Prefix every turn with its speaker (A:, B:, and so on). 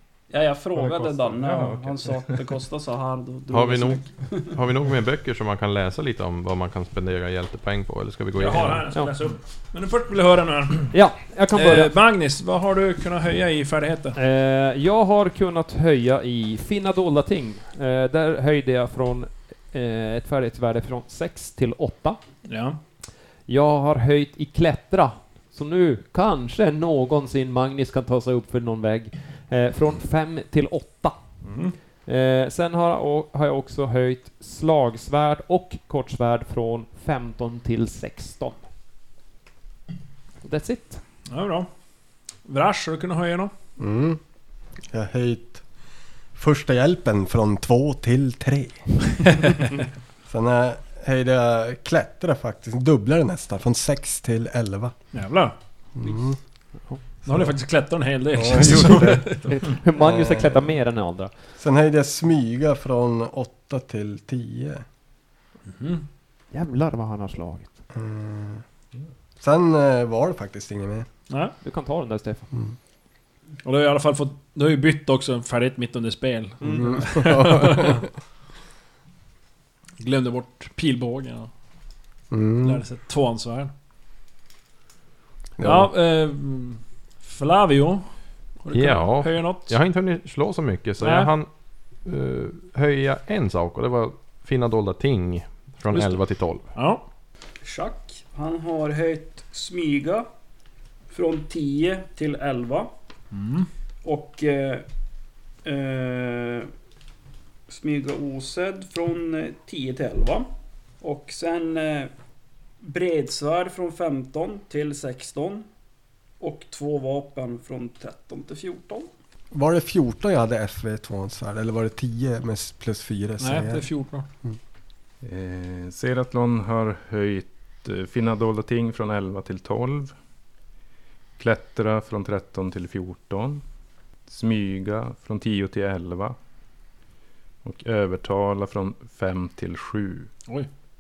A: Ja, jag
B: Vad det
A: frågade
B: kostar.
A: Danne.
B: Ja,
A: och
B: okej.
A: Han sa att det kostar så här. Då drog
C: Har vi,
A: jag så
C: nog,
A: mycket.
C: har vi nog med böcker som man kan läsa lite om vad man kan spendera hjältepoäng på? Eller ska vi gå
D: Jag har
C: igenom?
D: här, jag ska
E: Ja.
D: läsa upp. Men nu först vill jag höra nu här.
E: ja, jag kan börja.
D: Eh, Magnus, vad har du kunnat höja i färdigheter?
E: Eh, jag har kunnat höja i finna dolda ting. Eh, där höjde jag från eh, ett färdighetsvärde från 6 till 8.
D: Ja.
E: Jag har höjt i klättra. Så nu kanske någonsin Magnus kan ta sig upp för någon vägg. Eh, från 5 till 8.
D: Mm.
E: Eh, sen har, jag å- har jag också höjt slagsvärd och kortsvärd från 15 till 16. That's it.
D: Ja, bra. Vrash, har du kunnat höja något?
F: Mm. Jag har höjt första hjälpen från två till tre. Sen eh, höjde jag klättra faktiskt, dubblade nästan, från sex till elva.
D: Jävlar.
F: Mm.
D: Nu har ni faktiskt klättrat en hel del.
F: Ja, jag gjorde det.
E: Magnus har klättrat mer än andra.
F: Sen höjde jag smyga från åtta till tio.
D: Mm.
E: Jävlar vad han har slagit.
F: Mm. Sen eh, var det faktiskt inget mer.
D: Ja.
E: Du kan ta den där Stefan.
D: Och du har i alla fall fått... Du har ju bytt också en färdighet mitt under spel.
F: Mm.
D: Glömde bort pilbågen och
F: Mm.
D: lärde sig tvåansvärd.
F: Ja.
D: Ja, eh, Flavio. Har du kunnat
C: Ja.
D: höja något?
C: Jag har inte hunnit slå så mycket så
D: Nej.
C: jag hann eh, höja en sak och det var finna dolda ting från
D: Just det.
C: 11 till 12.
D: Ja.
A: Schack. Han har höjt smyga. Från 10 till 11.
D: Mm.
A: Och... Eh, eh, smyga osedd från eh, 10 till 11. Och sen... Eh, bredsvärd från 15 till 16. Och två vapen från 13 till 14.
F: Var det 14 jag hade FV 2 svärd eller var det 10 med s- plus 4
D: Nej, det är
F: CR?
D: 14.
B: Eh, Seratlon har höjt eh, finna dolda ting från 11 till 12. Klättra från 13 till 14. Smyga från 10 till 11. Och övertala från 5 till 7.
D: Oj.